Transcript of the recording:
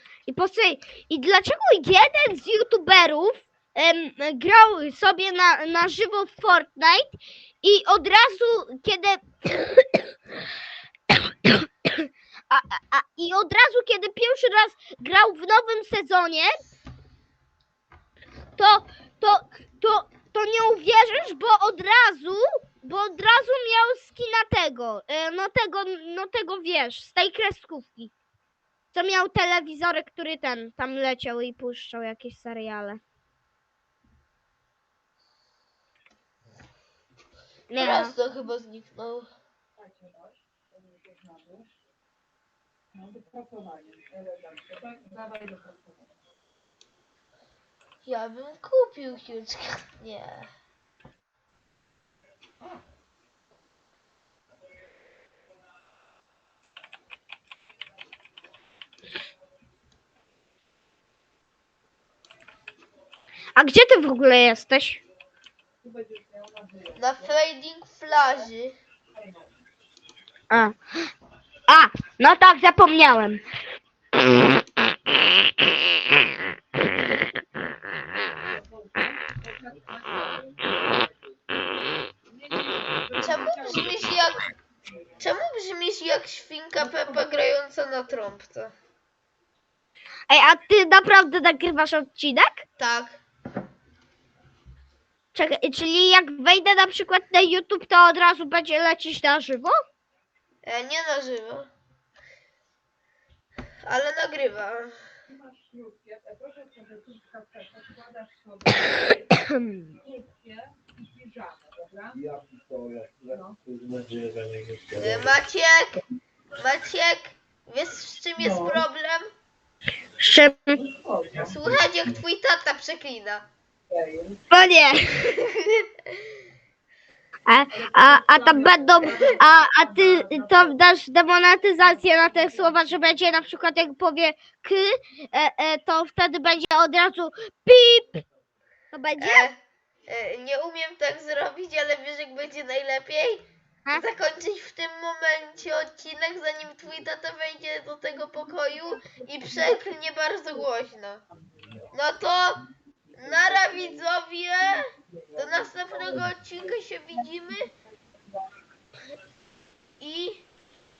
I posłuchaj, i dlaczego jeden z youtuberów em, grał sobie na, na żywo w Fortnite i od razu, kiedy. A, a, I od razu, kiedy pierwszy raz grał w nowym sezonie, to, to, to, to nie uwierzysz, bo od razu, bo od razu miał skina tego, e, no tego, no tego wiesz, z tej kreskówki. Co miał telewizorek, który ten tam leciał i puszczał jakieś seriale. Nie. Teraz to chyba zniknął. Ja bym kupił huge. Nie. A gdzie ty w ogóle jesteś? Na fading flaży. A. A, no tak, zapomniałem. Czemu brzmisz jak... Czemu brzmisz jak świnka Pepa grająca na trąbce? Ej, a ty naprawdę nagrywasz odcinek? Tak. Czekaj, czyli jak wejdę na przykład na YouTube, to od razu będzie lecieć na żywo? E, nie na żywo. Ale nagrywa. Ja pistolet. E, Maciek! Maciek! Wiesz z czym jest problem? Z czym? Słuchaj jak twój tata przeklina. No nie. A, a, a tam będą, a, a ty to dasz demonetyzację na te słowa, że będzie na przykład jak powie k, e, e, to wtedy będzie od razu pip. To będzie? E, e, nie umiem tak zrobić, ale wiesz jak będzie najlepiej? A? Zakończyć w tym momencie odcinek, zanim twój tata wejdzie do tego pokoju i przeklnie bardzo głośno. No to nara widzowie! Do następnego odcinka się widzimy. I,